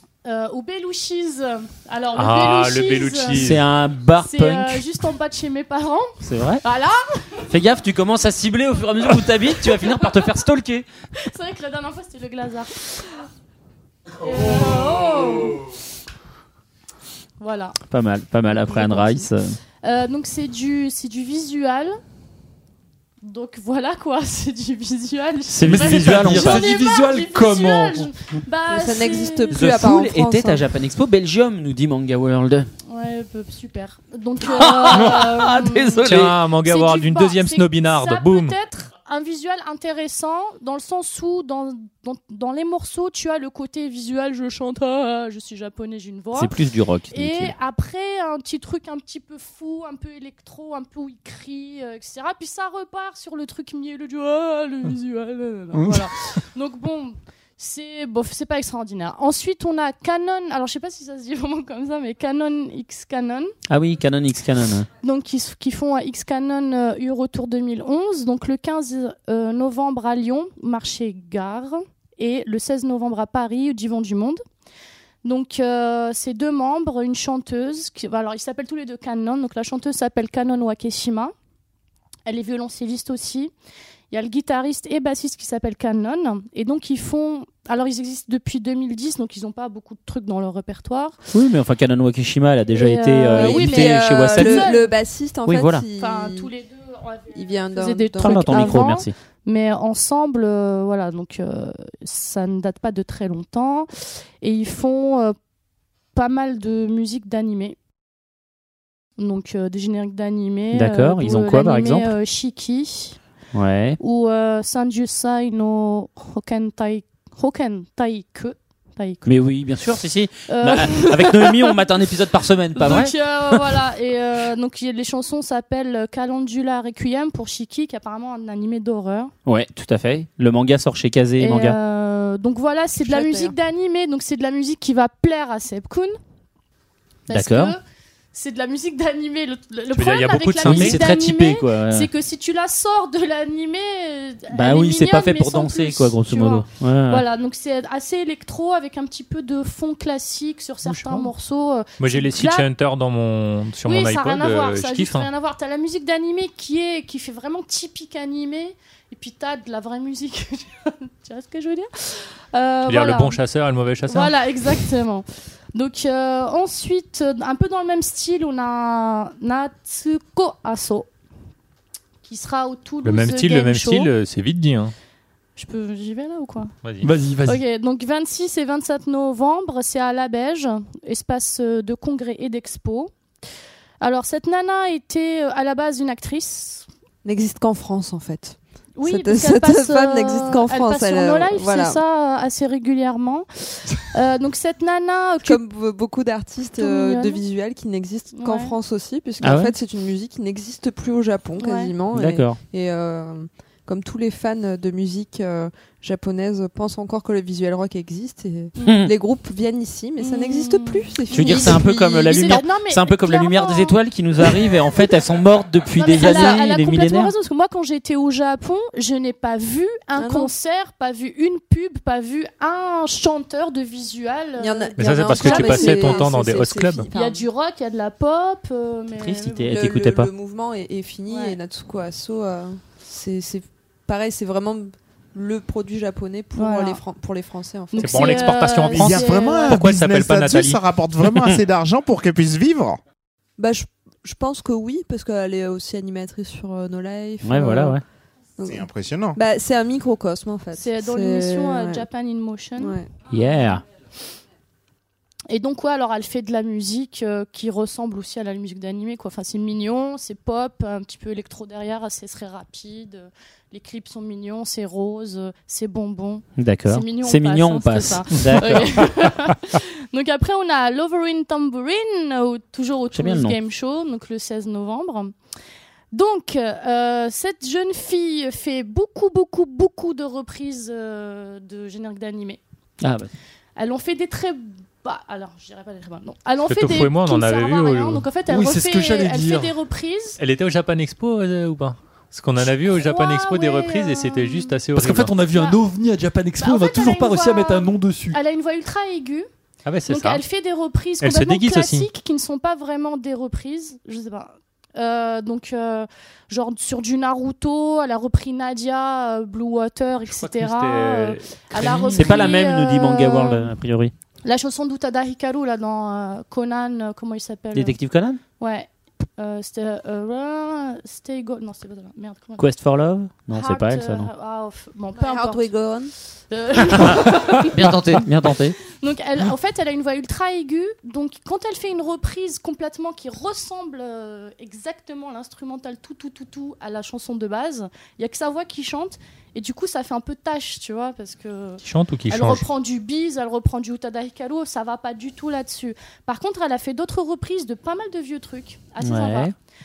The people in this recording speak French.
euh, Au Belouchis. Alors, le Ah, Belouchis, le Belouchis. C'est un bar C'est euh, punk, juste en bas de chez mes parents. c'est vrai. Voilà. Fais gaffe, tu commences à cibler au fur et à mesure où t'habites, tu vas finir par te faire stalker. C'est vrai que la dernière fois c'était le glazard. Oh. Voilà. Pas mal, pas mal après Anne Rice. euh. Euh, donc c'est du c'est du visual. Donc voilà quoi, c'est du visual. C'est Mais du visual, on c'est-à-dire, passe. c'est du visual comment Bah, Ça c'est- n'existe plus. The à part en Fool France, était hein. à Japan Expo Belgium, nous dit Manga World. Ouais, peu- super. Donc euh, ah désolé. Tiens, un manga C'est world, du une fort, deuxième c'est- snobinarde. Ça Boum. peut être un visuel intéressant dans le sens où dans, dans, dans les morceaux tu as le côté visuel je chante ah, je suis japonais j'ai une voix. C'est plus du rock. Et nickel. après, un petit truc un petit peu fou, un peu électro, un peu où il crie, euh, etc. Puis ça repart sur le truc mielleux du Ah, le visuel. euh, Mm. voilà. Donc bon, c'est bof, c'est pas extraordinaire. Ensuite, on a Canon. Alors, je sais pas si ça se dit vraiment comme ça, mais Canon X Canon. Ah oui, Canon X Canon. Donc, qui, s- qui font un X Canon euh, Euro Tour 2011. Donc, le 15 euh, novembre à Lyon, marché gare. Et le 16 novembre à Paris, au Divan du Monde. Donc, euh, ces deux membres, une chanteuse, qui, bah, alors ils s'appellent tous les deux Canon. Donc, la chanteuse s'appelle Canon Wakeshima. Elle est violoncelliste aussi. Il y a le guitariste et bassiste qui s'appelle Canon. Et donc, ils font. Alors, ils existent depuis 2010, donc ils n'ont pas beaucoup de trucs dans leur répertoire. Oui, mais enfin, Canon Wakishima, elle a déjà Et, été euh, euh, oui, invitée mais, chez euh, Wasabi. Seul. le, le bassiste en Oui, fait, voilà. il, Enfin, tous les deux. on avait- il vient d'un. faisaient des d'un- Parle dans ton trucs micro, avant. merci. mais ensemble, euh, voilà, donc euh, ça ne date pas de très longtemps. Et ils font euh, pas mal de musique d'animé. Donc euh, des génériques d'animé. D'accord, d'où, ils ont quoi, par l'animé, exemple euh, Shiki Ouais. ou euh, Sanjusai no Hoken Tai Hoken Taike. Taike. Mais oui, bien sûr, si, si. Euh, Bah, avec Noémie, on mate un épisode par semaine, pas vrai donc euh, voilà et euh, donc il y a- les chansons s'appellent Calendula Requiem pour Shiki qui est apparemment un animé d'horreur. Ouais, tout à fait. Le manga sort chez Kazé Et, Manga. euh, donc voilà, c'est de la Chouette, musique d'animé, donc c'est de la musique qui va plaire à Seb Kun. Parce D'accord. que C'est de la musique d'animé. Le, le- veux dire, il le problème y a beaucoup de avec la synthé. Oui, musique c'est très typé, d'animé, quoi. c'est que si tu la sors de l'animé, euh, Bah elle est oui, c'est pas mignonne, fait mais pour sans danser, plus, quoi, grosso tu vois. modo. Ouais, ouais. Voilà, donc c'est assez électro avec un petit peu de fond classique sur certains morceaux. euh, Moi, j'ai les Là- Sitch Hunter dans mon, sur oui, mon ça n'a iPod. rien à voir. euh, ça Je a kiffe. juste hein. rien à voir. T'as la musique d'animé qui est, qui fait vraiment typique animé, et puis t'as de la vraie musique. tu vois ce que je veux dire Euh, Je veux dire, le voilà. bon chasseur et le mauvais chasseur. Voilà, exactement. Donc euh, ensuite, euh, un peu dans le même style, on a Natsuko Aso qui sera au Toulouse Le même style, Game le même Show. style, euh, c'est vite dit. hein. Bah, Je peux, j'y vais là ou quoi Vas-y. Vas-y, vas-y. Ok, donc 26 et 27 novembre, c'est à La Belge, espace euh, de congrès et d'expo. Alors cette nana était euh, à la base une actrice. N'existe qu'en France en fait. Oui, Cette- parce qu'elle cette passe, femme euh, n'existe qu'en France, Elle passe elle, sur euh, No Life, voilà. c'est ça, euh, assez régulièrement. Euh, donc cette nana occupe Comme be- beaucoup d'artistes Tout euh, mignonne. de visuels qui n'existent qu'en Ouais. France aussi, puisqu'en Ah ouais fait c'est une musique qui n'existe plus au Japon Ouais. quasiment. et- D'accord. Et euh, comme tous les fans de musique euh, japonaise pensent encore que le visual rock existe, et Hmm. Hum. les groupes viennent ici, mais ça Mm. n'existe plus. C'est veux dire, c'est un peu comme la Mais c'est- lumière- non, mais C'est un peu comme la lumière des clairement, étoiles qui nous arrive et en fait, elles sont mortes depuis Non, mais des elle a- années, elle a des complètement millénaires. raison, parce que moi, quand j'étais au Japon, je n'ai pas vu Ah un non. concert, pas vu une pub, pas vu un chanteur de visual. Il y en a- euh, il Mais y ça, en c'est a parce que encore, tu mais passais c'est- ton temps dans des c'est- c'est- house c'est clubs. fini. Il y a du rock, il y a de la pop. euh, mais... Triste, mais et Le- t'écoutait le- pas. Le mouvement est, est fini Ouais. et Natsuko Aso, euh, c'est c'est pareil, c'est vraiment le produit japonais pour, Voilà. les, Fran- pour les Français en fait. Donc C'est pour l'exportation en euh, Il y a c'est- vraiment un Pourquoi elle s'appelle business pas là-dessus, Nathalie Ça rapporte vraiment assez d'argent pour qu'elle puisse vivre. euh, Bah, je, je pense que oui, parce qu'elle est aussi animatrice sur euh, No Life. Ouais, euh, voilà, ouais. donc- C'est impressionnant. Bah, c'est un microcosme en fait. C'est dans l'émission euh, ouais. Japan in Motion. Ouais. Yeah. Et donc, ouais, alors elle fait de la musique euh, qui ressemble aussi à la musique d'animé, quoi. Enfin, c'est mignon, c'est pop, un petit peu électro derrière, c'est très rapide. euh, Les clips sont mignons, c'est rose, euh, c'est bonbon. D'accord. C'est mignon, C'est on mignon, on passe, hein, passe. D'accord. Ouais. donc après, on a Loverine Tambourine, euh, toujours au J'aime bien le Toulouse nom. Game Show, donc le 16 novembre. Donc, euh, cette jeune fille fait beaucoup, beaucoup, beaucoup de reprises euh, de génériques d'animé. Ah, bah, Elles ont fait des très bas. Alors, je dirais pas des très bas. Non. Elles ont Parce que fait des. Tofou et moi, on qui en ne avait servent vu à au- rien. Donc, en fait, elle, Oui, c'est ce que refait- j'allais elle dire. fait des reprises. Elle était au Japan Expo euh, ou pas Parce qu'on en a vu au Japan crois, Expo des ouais, reprises euh, et c'était juste assez Parce horrible. qu'en fait, on a vu un Bah, ovni à Japan Expo, on n'a bah, en fait, elle a toujours une pas réussi à voix- mettre un nom dessus. Elle a une voix ultra aiguë. Ah ouais, c'est Donc, ça. elle fait des reprises Elle se complètement déguise aussi. classiques qui ne sont pas vraiment des reprises. Je sais pas. Euh, donc, euh, genre sur du Naruto, elle a repris Nadia, euh, Blue Water, Je etc. crois que c'était, Euh, euh, elle a Kremlin. repris, C'est pas la même, nous dit euh, Manga World, a priori. La chanson d'Utada Hikaru, là, dans euh, Conan, euh, comment il s'appelle Détective Conan Ouais. Euh, c'était. euh, Stay Gold. Non, c'était pas ça. Merde, comment Quest for Love Non, c'est Heart, pas elle, ça, non. euh, ah, off. Bon, peu Hard importe. Way Go On. Euh, Bien tenté, bien tenté. donc, elle, en fait, elle a une voix ultra aiguë. Donc, quand elle fait une reprise complètement qui ressemble euh, exactement à l'instrumental tout, tout, tout, tout à la chanson de base, il y a que sa voix qui chante. Et du coup, ça fait un peu tâche, tu vois, parce que. Qui chante ou qui elle change reprend du Biz, elle reprend du Utada Hikaru, ça va pas du tout là-dessus. Par contre, elle a fait d'autres reprises de pas mal de vieux trucs, assez sympas. Ouais.